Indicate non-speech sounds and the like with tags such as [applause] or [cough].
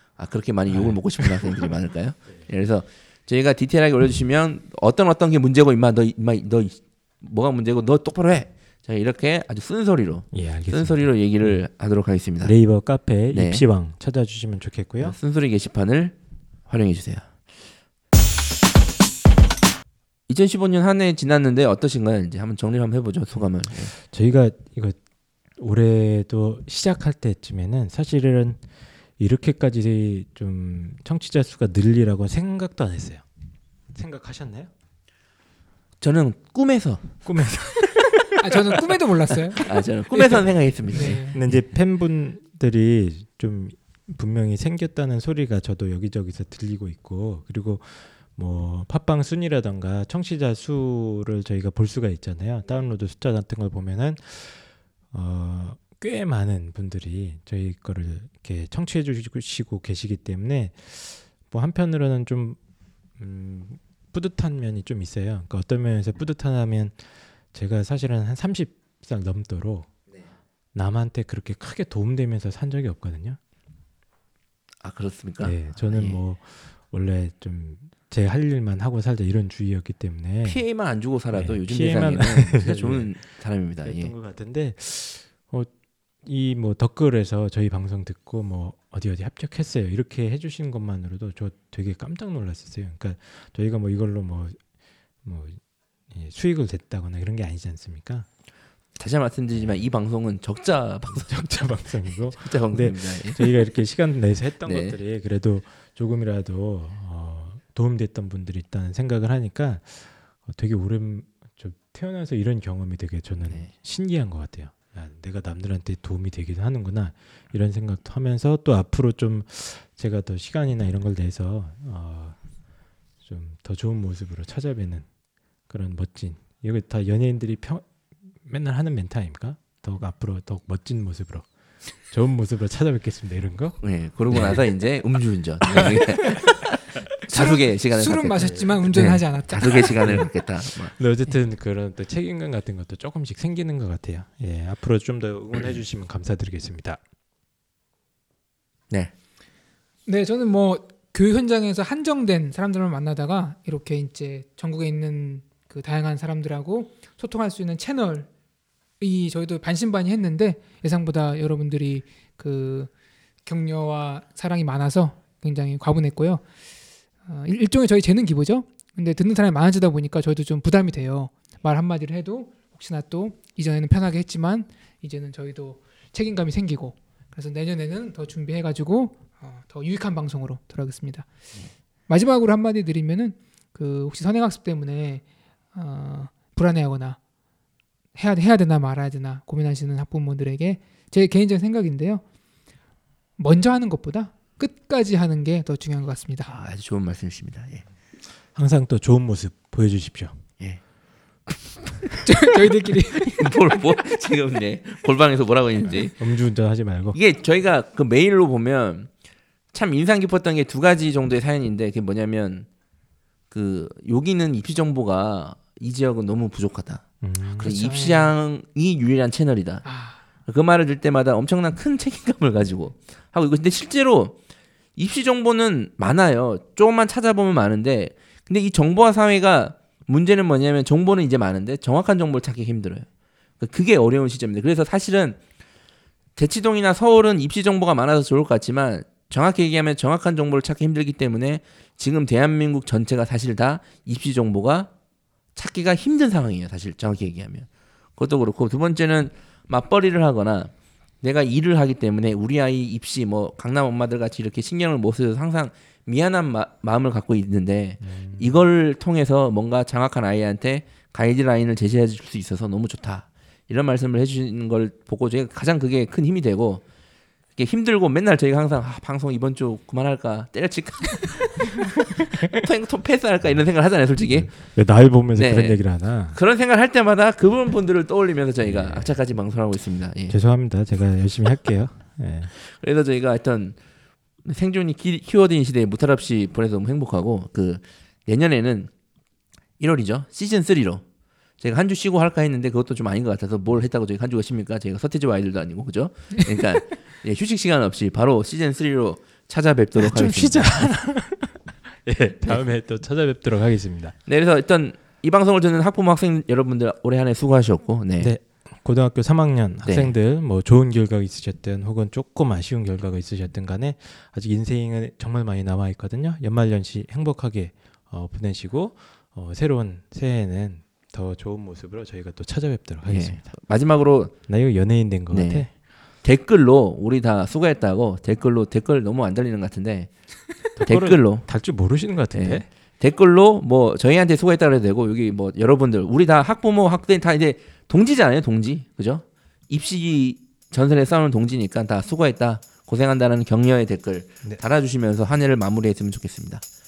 아 그렇게 많이 욕을 먹고 싶은 학생들이 [laughs] 많을까요? 예, 그래서 저희가 디테일하게 올려주시면 어떤 어떤 게 문제고 임마 너 임마 너 뭐가 문제고 너 똑바로 해. 자 이렇게 아주 쓴소리로 예. 쓴소리로 얘기를 하도록 하겠습니다. 네이버 카페 네. 입시왕 찾아주시면 좋겠고요. 쓴소리 게시판을 활용해 주세요. 2015년 한 해 지났는데 어떠신가요? 이제 한번 정리를 한번 해보죠 소감을. 예. 저희가 이거 올해도 시작할 때쯤에는 사실은 이렇게까지 좀 청취자 수가 늘리라고 생각도 안 했어요. 생각하셨나요? 저는 꿈에서 꿈에서. 아, 저는 꿈에도 몰랐어요. 아 저는 꿈에서 생각했습니다. 네. 근데 이제 팬분들이 좀 분명히 생겼다는 소리가 저도 여기저기서 들리고 있고 그리고 뭐 팟빵 순위라던가 청취자 수를 저희가 볼 수가 있잖아요. 다운로드 숫자 같은 걸 보면은 어, 꽤 많은 분들이 저희 거를 이렇게 청취해 주시고 계시기 때문에 뭐 한편으로는 좀 음, 뿌듯한 면이 좀 있어요. 그러니까 어떤 면에서 뿌듯하냐면 제가 사실은 한 30살 넘도록 남한테 그렇게 크게 도움되면서 산 적이 없거든요. 아 그렇습니까? 네, 저는 예. 뭐 원래 좀 제 할 일만 하고 살자 이런 주의였기 때문에 피해만 안 주고 살아도 네, 요즘 피해만- 세상에는 [laughs] 진짜 좋은 사람입니다. 그랬던 예. 것 같은데 어, 이 뭐 댓글에서 저희 방송 듣고 뭐 어디 어디 합격했어요 이렇게 해주신 것만으로도 저 되게 깜짝 놀랐었어요. 그러니까 저희가 뭐 이걸로 뭐뭐 수익을 냈다거나 이런 게 아니지 않습니까? 다시 말씀드리지만 이 방송은 적자 방송, [laughs] 적자 방송이고 [laughs] 적자 방송입니다. 예. 저희가 이렇게 시간 내서 했던 네. 것들이 그래도 조금이라도 어, 도움됐던 분들이 있다는 생각을 하니까 어, 되게 오랜 저 태어나서 이런 경험이 되게 저는 네. 신기한 것 같아요. 야, 내가 남들한테 도움이 되기도 하는구나 이런 생각도 하면서 또 앞으로 좀 제가 더 시간이나 이런 걸 내서 어, 좀 더 좋은 모습으로 찾아뵈는 그런 멋진 이거 다 연예인들이 평, 맨날 하는 멘트 아닙니까? 더욱 앞으로 더욱 멋진 모습으로 좋은 모습으로 찾아뵙겠습니다 이런 거. 네, 그러고 나서 이제 음주운전. [laughs] 네. 자숙의 시간을 술은 갖겠다. 마셨지만 운전하지 않았다. 자숙의 시간을 갖겠다. [laughs] 뭐. 근데 어쨌든 그런 또 책임감 같은 것도 조금씩 생기는 것 같아요. 예, 앞으로 좀 더 응원해 주시면 감사드리겠습니다. 네. 네, 저는 뭐 교육 현장에서 한정된 사람들만 만나다가 이렇게 이제 전국에 있는 그 다양한 사람들하고 소통할 수 있는 채널 이 저희도 반신반의 했는데 예상보다 여러분들이 그 격려와 사랑이 많아서 굉장히 과분했고요. 어, 일- 일종의 저희 재능 기부죠. 근데 듣는 사람이 많아지다 보니까 저희도 좀 부담이 돼요. 말 한마디를 해도 혹시나 또 이전에는 편하게 했지만 이제는 저희도 책임감이 생기고 그래서 내년에는 더 준비해가지고 어, 더 유익한 방송으로 돌아오겠습니다. 마지막으로 한마디 드리면은 그 혹시 선행학습 때문에 어, 불안해하거나 해야 해야 되나 말아야 되나 고민하시는 학부모들에게 제 개인적인 생각인데요. 먼저 하는 것보다 끝까지 하는 게 더 중요한 것 같습니다. 아, 아주 좋은 말씀이십니다. 예. 항상 또 좋은 모습 보여주십시오. 예. [laughs] 저- 저희들끼리 [laughs] 뭘, 뭐 지금 네 골방에서 뭐라고 했는지 음주운전 하지 말고 이게 저희가 그 메일로 보면 참 인상 깊었던 게 두 가지 정도의 사연인데 그게 뭐냐면 그 여기는 입시 정보가 이 지역은 너무 부족하다. 음, 그래서 그렇죠. 입시양이 유일한 채널이다. 아, 그 말을 들 때마다 엄청난 큰 책임감을 가지고 하고 이거 근데 실제로 입시 정보는 많아요. 조금만 찾아보면 많은데 근데 이 정보화 사회가 문제는 뭐냐면 정보는 이제 많은데 정확한 정보를 찾기 힘들어요. 그러니까 그게 어려운 시점입니다. 그래서 사실은 대치동이나 서울은 입시 정보가 많아서 좋을 것 같지만 정확히 얘기하면 정확한 정보를 찾기 힘들기 때문에 지금 대한민국 전체가 사실 다 입시 정보가 찾기가 힘든 상황이에요. 사실 정확히 얘기하면 그것도 그렇고 두 번째는 맞벌이를 하거나 내가 일을 하기 때문에 우리 아이 입시 뭐 강남 엄마들 같이 이렇게 신경을 못 써서 항상 미안한 마, 마음을 갖고 있는데 이걸 통해서 뭔가 장악한 아이한테 가이드라인을 제시해 줄 수 있어서 너무 좋다. 이런 말씀을 해주시는 걸 보고 제가 가장 그게 큰 힘이 되고 이게 힘들고 맨날 저희가 항상 아, 방송 이번 주 그만할까 때려칠까 [laughs] 통 패스할까 이런 생각을 하잖아요 솔직히 왜날 보면서 네. 그런 얘기를 하나? 그런 생각을 할 때마다 그분 분들을 떠올리면서 저희가 악착같이 방송하고 있습니다 예. 죄송합니다. 제가 열심히 할게요. 예. 그래서 저희가 하여튼 생존이 키, 키워드인 시대에 무탈 없이 보내서 너무 행복하고 그 내년에는 1월이죠 시즌 3로 제가 한 주 쉬고 할까 했는데 그것도 좀 아닌 것 같아서 뭘 했다고 저희가 한 주가 쉽니까? 저희가 서태지와 아이들도 아니고 그죠? 그러니까 [laughs] 예, 휴식 시간 없이 바로 시즌 3로 찾아뵙도록 좀 하겠습니다. 쉬자. [laughs] 예, [laughs] 다음에 또 찾아뵙도록 하겠습니다. 네, 그래서 일단 이 방송을 듣는 학부모 학생 여러분들 올해 한 해 수고하셨고, 네, 네. 고등학교 3학년 학생들 뭐 좋은 결과가 있으셨든 혹은 조금 아쉬운 결과가 있으셨든 간에 아직 인생은 정말 많이 남아 있거든요. 연말연시 행복하게 어, 보내시고 어, 새로운 새해에는 더 좋은 모습으로 저희가 또 찾아뵙도록 예. 하겠습니다. 마지막으로 나 이거 연예인 된것 네. 같아. 댓글로 우리 다 수고했다고 댓글로 댓글 너무 안 달리는 것 같은데 댓글로 달줄 모르시는 것 같은데. 네. 댓글로 뭐 저희한테 수고했다 그래도 되고 여기 뭐 여러분들 우리 다 학부모 학생 다 이제 동지잖아요 동지 그죠 입시 전선에 싸우는 동지니까 다 수고했다 고생한다는 격려의 댓글 네. 달아주시면서 한 해를 마무리했으면 좋겠습니다